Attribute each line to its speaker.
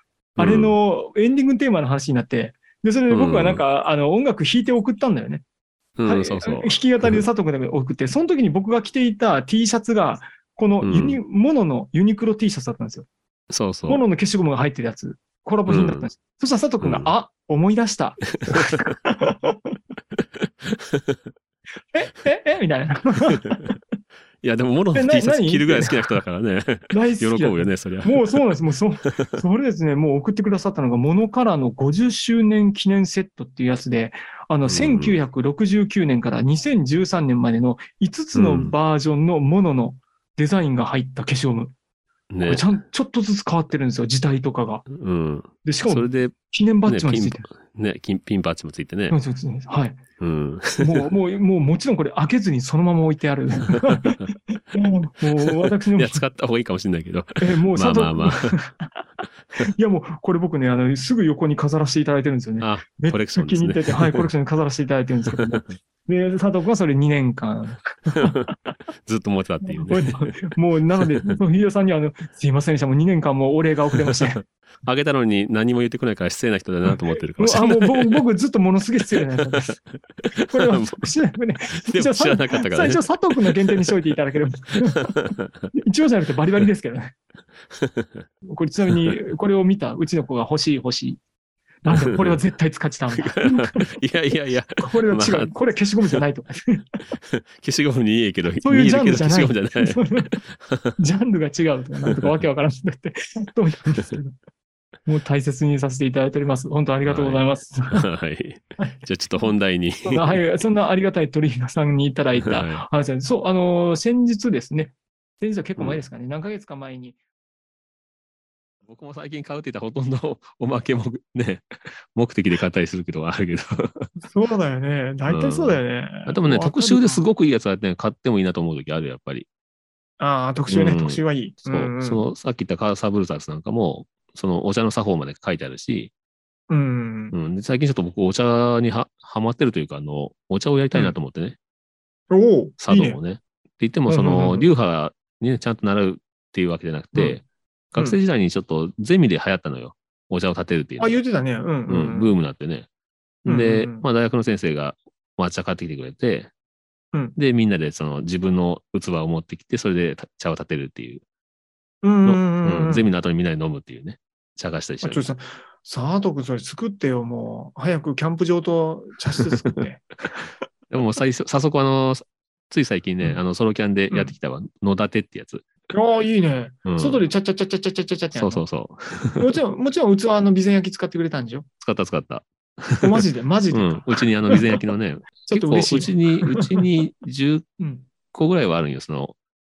Speaker 1: あれのエンディングテーマの話になって、で、それで僕はなんか、あの、音楽弾いて送ったんだよね。
Speaker 2: うん、
Speaker 1: は
Speaker 2: う
Speaker 1: い
Speaker 2: ん、そうそう
Speaker 1: 弾。き語りで佐藤君だけ送って、その時に僕が着ていた T シャツが、このユニ、モノのユニクロ T シャツだったんですよ。
Speaker 2: そうそ
Speaker 1: モ
Speaker 2: う。
Speaker 1: ノの消しゴムが入ってるやつ、コラボ品だったんです。そしたら佐藤君が、
Speaker 2: うん
Speaker 1: あ、思い出 した。え、え、えみたいな。
Speaker 2: いや、でも、モロの
Speaker 1: え
Speaker 2: T
Speaker 1: な
Speaker 2: シャツ
Speaker 1: 何
Speaker 2: 着るぐらい好きな人だからね。
Speaker 1: 大
Speaker 2: 喜
Speaker 1: 好きだ
Speaker 2: ぶよね、そりゃ。
Speaker 1: もうそうなんです。も うそ、それですね、もう送ってくださったのが、モノカラーの50周年記念セットっていうやつで、あの、
Speaker 2: ん
Speaker 1: 1969年から2013年までの5つのバージョンのモノのデザインが入った消しゴム。こ
Speaker 2: ね
Speaker 1: れち。ゃん、ちょっとずつ変わってるんですよ、時代とかが。
Speaker 2: うん。
Speaker 1: で、しか
Speaker 2: そ
Speaker 1: も
Speaker 2: れで、
Speaker 1: 記念バッ
Speaker 2: ね、
Speaker 1: ジまで
Speaker 2: ピ
Speaker 1: つ
Speaker 2: ン
Speaker 1: いてる。、
Speaker 2: ね、金ピンバッジもついてね
Speaker 1: うん。そうですね はい。
Speaker 2: うん。
Speaker 1: もう、もう、もう、もちろんこれ開けずにそのまま置いてある。 もう、私の
Speaker 2: いや、使った方がいいかもしれないけど。
Speaker 1: え、
Speaker 2: ま
Speaker 1: もう
Speaker 2: あ
Speaker 1: 佐藤
Speaker 2: まあま
Speaker 1: いやもう、これ僕ね、あの、すぐ横に飾らせていただいてるんですよね。
Speaker 2: あ、
Speaker 1: めっ
Speaker 2: コレクシ
Speaker 1: ち
Speaker 2: ョ
Speaker 1: ゃ
Speaker 2: ン
Speaker 1: 気
Speaker 2: です
Speaker 1: に入って
Speaker 2: ね。
Speaker 1: て、はい、コレクションに飾らせていただいてるんですけ ども。で、佐藤君はそれ2年間。
Speaker 2: ずっと持ってたっていう
Speaker 1: これ
Speaker 2: ね
Speaker 1: で。もう、なの で、そのヒデさんにはあの、すいませんでした、もう2年間もうお礼が遅れ まして。
Speaker 2: あげたのに何も言ってこないから失礼な人だなと思ってるかも
Speaker 1: もう
Speaker 2: しれ
Speaker 1: あ
Speaker 2: ない。
Speaker 1: もう僕僕ずっとものすげえ失礼なやつです。これ は、
Speaker 2: もう
Speaker 1: 知らなくね、
Speaker 2: でも知らなかったから
Speaker 1: 最
Speaker 2: ね
Speaker 1: 初、。佐藤君の限定にしといていただけ れば。一応じゃなくてバリバリですけどね。これちなみに、これを見たうちの子が欲しい欲しい。なんでこれは絶対使っちゃダメだ。
Speaker 2: いやいやいや、
Speaker 1: これは違
Speaker 2: まあ
Speaker 1: う。これは消しゴムじゃないとか。
Speaker 2: 消しゴムにいいけど、
Speaker 1: そういう
Speaker 2: 見
Speaker 1: ジ
Speaker 2: え
Speaker 1: ャ
Speaker 2: る
Speaker 1: ン
Speaker 2: けど
Speaker 1: ルじ
Speaker 2: 消
Speaker 1: ゃな
Speaker 2: し
Speaker 1: い
Speaker 2: ゴムじゃない。
Speaker 1: そういうジャンルが違うとか、なんとかわけわからんくなって、どうなんですけど。もう大切にさせていただいております。本当ありがとうございます。
Speaker 2: はい。じゃあちょっと本題に。
Speaker 1: そんなはい、そんなありがたい鳥居さんにいただいた
Speaker 2: は
Speaker 1: 話なんですそう、あのー先日ですね。先日は結構前ですかね。何ヶ月か前に。
Speaker 2: い僕も最近買うって言ったらほとんど おまけもね、目的で買ったりするけどあるけど。
Speaker 1: そうだよね。大体そうだよね。
Speaker 2: あでもね、特集です
Speaker 1: い。
Speaker 2: ごくいいやつはね、買ってもいいなと思う時ある、やっぱり。
Speaker 1: ああ、特集ね、
Speaker 2: うん
Speaker 1: 特集はいい。
Speaker 2: そう。
Speaker 1: んん
Speaker 2: その、さっき言ったカーサブルザースなんかも、その、お茶の作法まで書いてあるし、
Speaker 1: うん。
Speaker 2: うん。で最近ちょっと僕、お茶には、はまってるというか、あの、お茶をやりたいなと思ってね、
Speaker 1: おお
Speaker 2: 茶道をね。って言っても、そ
Speaker 1: うんうんう
Speaker 2: の、
Speaker 1: ん
Speaker 2: 流派にね、ちゃんと習うっていうわけじゃなくて、
Speaker 1: うん
Speaker 2: 学生時代にちょっとゼミで流行ったのよ。お茶を立てるっていうのが。
Speaker 1: あ、言ってたね。うん。
Speaker 2: う、
Speaker 1: うんん。
Speaker 2: ブームになってね。
Speaker 1: うん
Speaker 2: で、
Speaker 1: うんうん
Speaker 2: まあ大学の先生が抹茶買ってきてくれて、
Speaker 1: うん
Speaker 2: で、みんなでその自分の器を持ってきて、それでた茶を立てるっていう
Speaker 1: うん
Speaker 2: の、
Speaker 1: うんうん。
Speaker 2: ゼミの後にみんなで飲むっていうね、茶化したりし
Speaker 1: あ
Speaker 2: た
Speaker 1: ちょっと
Speaker 2: り。
Speaker 1: さ、佐藤君それ作ってよ、もう。早くキャンプ場と茶室作って。
Speaker 2: でももう最 初、早速あの、つい最近ね、
Speaker 1: うん
Speaker 2: あの、ソロキャンでやってきたわ、野立てってやつ。
Speaker 1: ああ、いいね。
Speaker 2: うん
Speaker 1: 外でチャチャチャチャチャチャチャチャってや
Speaker 2: そ
Speaker 1: る
Speaker 2: う
Speaker 1: の
Speaker 2: そうそう。
Speaker 1: もちろん、もちろん器の備前焼き使ってくれたんでしょ
Speaker 2: 使った使った。
Speaker 1: おマジで、マジ
Speaker 2: う
Speaker 1: でか。
Speaker 2: ん。うちにあの、備前焼きのね、
Speaker 1: ちょっ
Speaker 2: 結構
Speaker 1: と嬉
Speaker 2: う
Speaker 1: しい。
Speaker 2: ちに、うちに10
Speaker 1: うん、
Speaker 2: 個ぐらいはあるんよ、その、